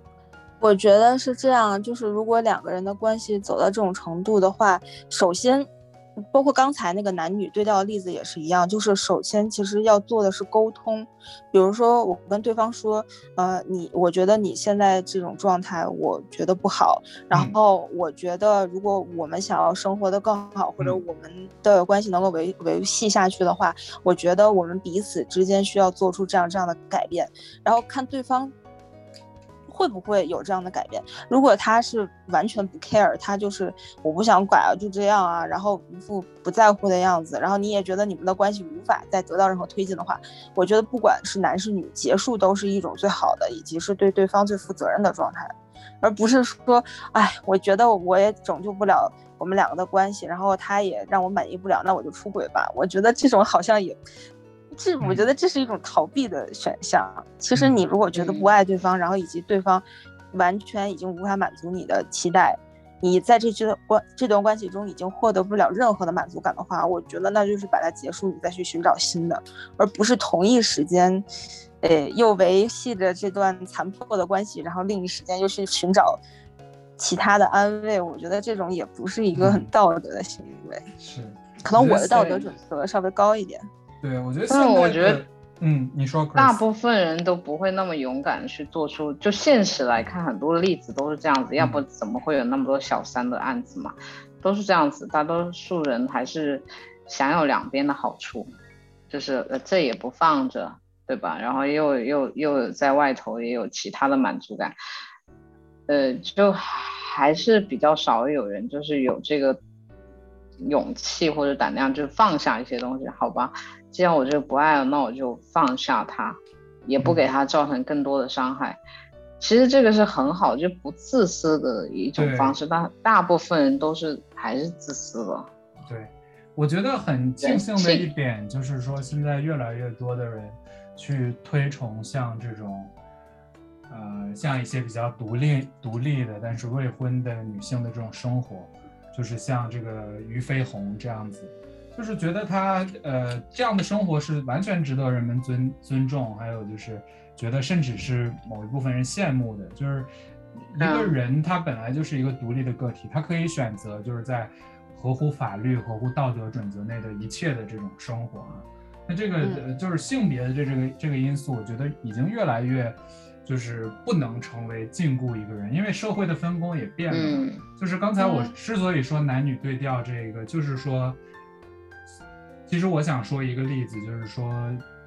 我觉得是这样，就是如果两个人的关系走到这种程度的话，首先。包括刚才那个男女对调的例子也是一样，就是首先其实要做的是沟通，比如说我跟对方说，呃，你我觉得你现在这种状态，我觉得不好，然后我觉得如果我们想要生活的更好，或者我们的关系能够维维系下去的话，我觉得我们彼此之间需要做出这样这样的改变，然后看对方。会不会有这样的改变？如果他是完全不 care，他就是我不想拐啊，就这样啊，然后一副不在乎的样子，然后你也觉得你们的关系无法再得到任何推进的话，我觉得不管是男是女，结束都是一种最好的，以及是对对方最负责任的状态，而不是说，哎，我觉得我也拯救不了我们两个的关系，然后他也让我满意不了，那我就出轨吧。我觉得这种好像也。这我觉得这是一种逃避的选项。其实你如果觉得不爱对方，然后以及对方完全已经无法满足你的期待，你在这段关这段关系中已经获得不了任何的满足感的话，我觉得那就是把它结束，你再去寻找新的，而不是同一时间，呃，又维系着这段残破的关系，然后另一时间又去寻找其他的安慰。我觉得这种也不是一个很道德的行为。是，可能我的道德准则稍微高一点。对，我觉得，但是我觉得，嗯，你说，大部分人都不会那么勇敢去做出，就现实来看，很多例子都是这样子，要不怎么会有那么多小三的案子嘛？都是这样子，大多数人还是享有两边的好处，就是呃这也不放着，对吧？然后又又又在外头也有其他的满足感，呃，就还是比较少有人就是有这个勇气或者胆量，就放下一些东西，好吧？既然我这个不爱了，那我就放下他，也不给他造成更多的伤害。其实这个是很好，就不自私的一种方式。但大部分人都是还是自私的。对，我觉得很庆幸的一点就是说，现在越来越多的人去推崇像这种，呃，像一些比较独立、独立的，但是未婚的女性的这种生活，就是像这个俞飞鸿这样子。就是觉得他呃这样的生活是完全值得人们尊尊重，还有就是觉得甚至是某一部分人羡慕的。就是一个人他本来就是一个独立的个体，他可以选择就是在合乎法律、合乎道德准则内的一切的这种生活啊。那这个就是性别的这这个这个因素，我觉得已经越来越就是不能成为禁锢一个人，因为社会的分工也变了。就是刚才我之所以说男女对调，这个就是说。其实我想说一个例子，就是说，